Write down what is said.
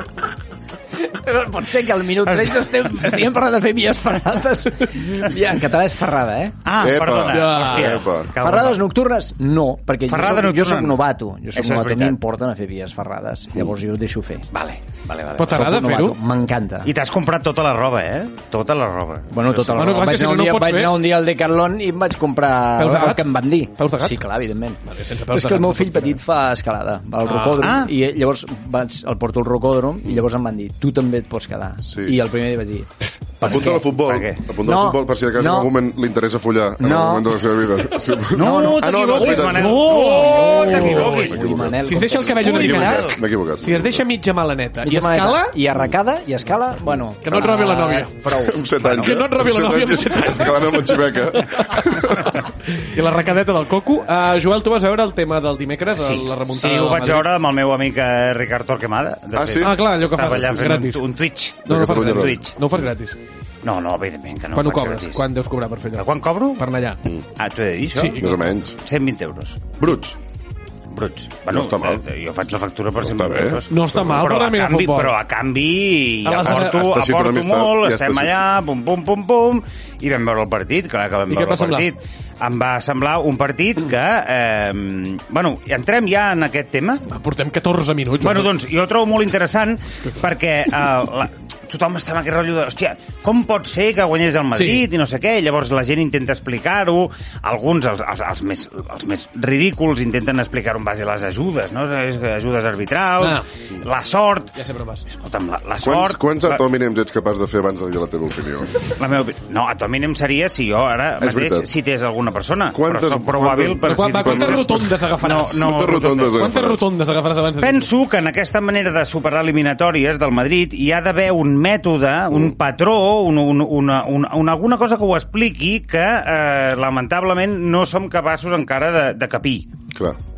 Però pot ser que al minut 13 estem, estiguem parlant de fer vies ferrades. Via, en català és ferrada, eh? Ah, Epa. perdona. Ja. Hòstia. Epa. Cal- ferrades nocturnes, no, perquè Ferrada jo, soc, jo nocturna, soc no. novato. Jo Això soc és novato, a mi veritat. em porten a fer vies ferrades. Llavors jo ho deixo fer. Vale, vale, vale. Però t'agrada Soc un novato, fer-ho? M'encanta. I t'has comprat tota la roba, eh? Tota la roba. Bueno, tota la Bueno, bueno, clar, és vaig, que si anar un no, no dia, ho pots vaig fer. anar un dia al Decathlon i em vaig comprar Peus de el gat? que em van dir. Peus de gat? Sí, clar, evidentment. Vale, sense peus de és que gat el meu no fill pot petit fa escalada, va al rocòdrom, Ah. i llavors vaig, el porto al rocòdrom i llavors em van dir, tu també et pots quedar. Sí. I el primer dia vaig dir, per Apunta què? al futbol. Per què? Apunta No. al futbol per si de cas en No. algun moment li interessa follar en No. algun moment de la seva vida. Sí. No, no, Ah, no, no, t'equivoques, és veritat. Manel. No. No, t'equivoques. Ui, Manel, Oh, Si es deixa el cabell M'he una mica equivocat, llarg, M'he equivocat. si es deixa mitja malaneta i Mitja maneta. escala, I arracada, i escala, bueno... Que no et robi la nòvia. Ah, Prou. Amb 7 anys. Que no et robi la nòvia amb set anys. Que van amb la xiveca. i la recadeta del coco. Uh, Joel, tu vas veure el tema del dimecres, sí. la remuntada Sí, ho del vaig Madrid? veure amb el meu amic eh, Ricard Torquemada. de Ah, fet. sí? Ah, clar, allò que Estava fas allà fent gratis. un, un Twitch. No, no, ho fas Catalunya gratis. Twitch. no ho fas gratis. No, no, evidentment que no quan ho faig cobres? gratis. Quan deus cobrar per fer De allò? quan cobro? Per anar allà. Ah, t'ho he de dir, això? Sí. Més o menys. 120 euros, Bruts. bruts. està mal. eh, Jo faig la factura per No 120 està bé. euros. No està mal però per a una mica de canvi, futbol. Però a canvi A ja les- aporto, Està situat aporto amistat, molt, ja està estem situat. allà, pum, pum, pum, pum, i vam veure el partit, clar que vam I què et veure va el semblar? partit. Em va semblar un partit que... Eh, bueno, entrem ja en aquest tema? Portem 14 minuts. Bueno, doncs, jo ho trobo molt interessant perquè eh, la, tothom està amb aquest rotllo de, hòstia, com pot ser que guanyés el Madrid Sí. sí. i no sé què? Llavors la gent intenta explicar-ho, alguns, els, els, els, més, els més ridículs, intenten explicar-ho en base a les ajudes, no? Les ajudes arbitrals, Ah. ah. la sort... Ja sé per on vas. Escolta'm, la, la Quants, sort... quants la- atòminems ets capaç de fer abans de dir la teva opinió? la meva... opi- No, a tu a mi em seria si jo ara És mateix veritat. cités alguna persona, Quantes- però soc prou hàbil quantes- per... Però quan, si- va, quantes quan- rotondes agafaràs? No, no, Quantes rotondes Quantes agafaràs? rotondes agafaràs abans de dir-ho? Penso que en aquesta manera de superar eliminatòries del Madrid hi ha d'haver un mètode, un patró, un, un, una, un, una, alguna cosa que ho expliqui que, eh, lamentablement, no som capaços encara de, de capir. Clar.